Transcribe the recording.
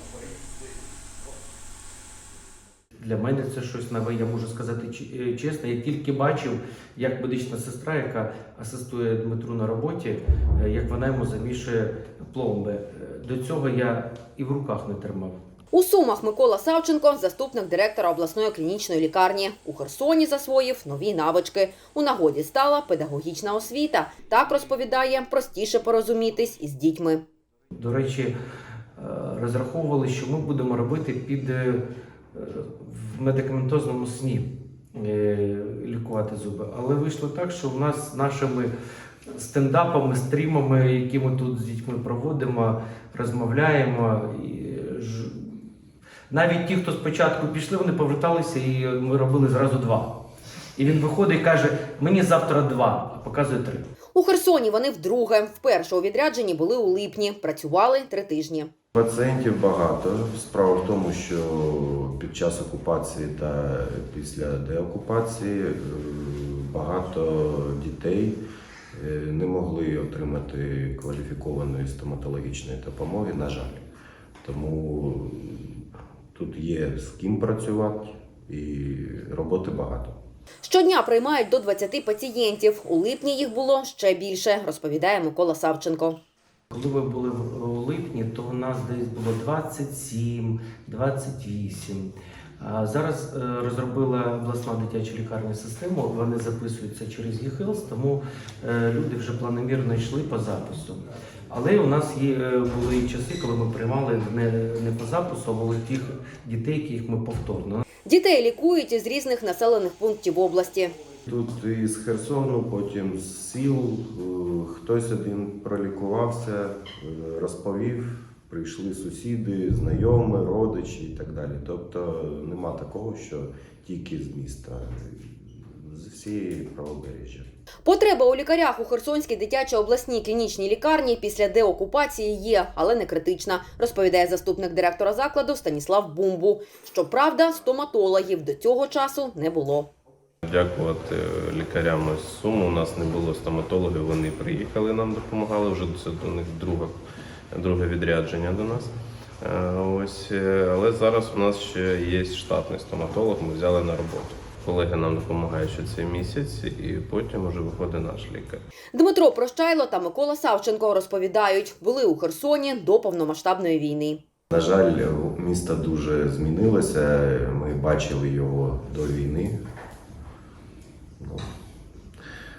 Для мене це щось нове, я можу сказати е, чесно. Я тільки бачив, як медична сестра, яка асистує Дмитру на роботі, е, як вона йому замішує пломби. Е, До цього я і в руках не тримав. У Сумах Микола Савченко, заступник директора обласної клінічної лікарні. У Херсоні засвоїв нові навички. У нагоді стала педагогічна освіта. Так розповідає, простіше порозумітись із дітьми. До речі, е, розраховували, що ми будемо робити під е, в медикаментозному сні е, лікувати зуби. Але вийшло так, що в нас нашими стендапами, стрімами, які ми тут з дітьми проводимо, розмовляємо. Навіть ті, хто спочатку пішли, вони поверталися і ми робили зразу два. І він виходить і каже: мені завтра два, а показує три. У Херсоні вони вдруге. Вперше у відрядженні були у липні. Працювали три тижні. Пацієнтів багато. Справа в тому, що під час окупації та після деокупації е, багато дітей е, не могли отримати кваліфікованої стоматологічної допомоги, на жаль. Тому тут є з ким працювати і роботи багато. Щодня приймають до 20 пацієнтів. У липні їх було ще більше, розповідає Микола Савченко. Коли ви були в у липні, то у нас десь було 27, 28. Зараз е, розробила обласна дитяча лікарня систему. Вони записуються через eHealth, тому е, люди вже планомірно йшли по запису. Але у нас є е, були часи, коли ми приймали не, не по запису, а були тих дітей, яких ми повторно. Дітей лікують із різних населених пунктів області. Тут із Херсону, потім з сіл хтось один пролікувався, розповів, прийшли сусіди, знайомі, родичі і так далі. Тобто нема такого, що тільки з міста, з всієї правобережжя. Потреба у лікарях у Херсонській дитячо-обласній клінічній лікарні після деокупації є, але не критична, розповідає заступник директора закладу Станіслав Бумбу. Щоправда, стоматологів до цього часу не було. Дякувати лікарям з Суму. У нас не було стоматологів, вони приїхали, нам допомагали. Вже це до них друге, друге відрядження до нас. Е, Ось, е, але зараз у нас ще є штатний стоматолог, ми взяли на роботу. Колеги нам допомагають ще цей місяць, і потім вже виходить наш лікар. Дмитро Прощайло та Микола Савченко розповідають, були у Херсоні до повномасштабної війни. На жаль, місто дуже змінилося. Ми бачили його до війни. Ну,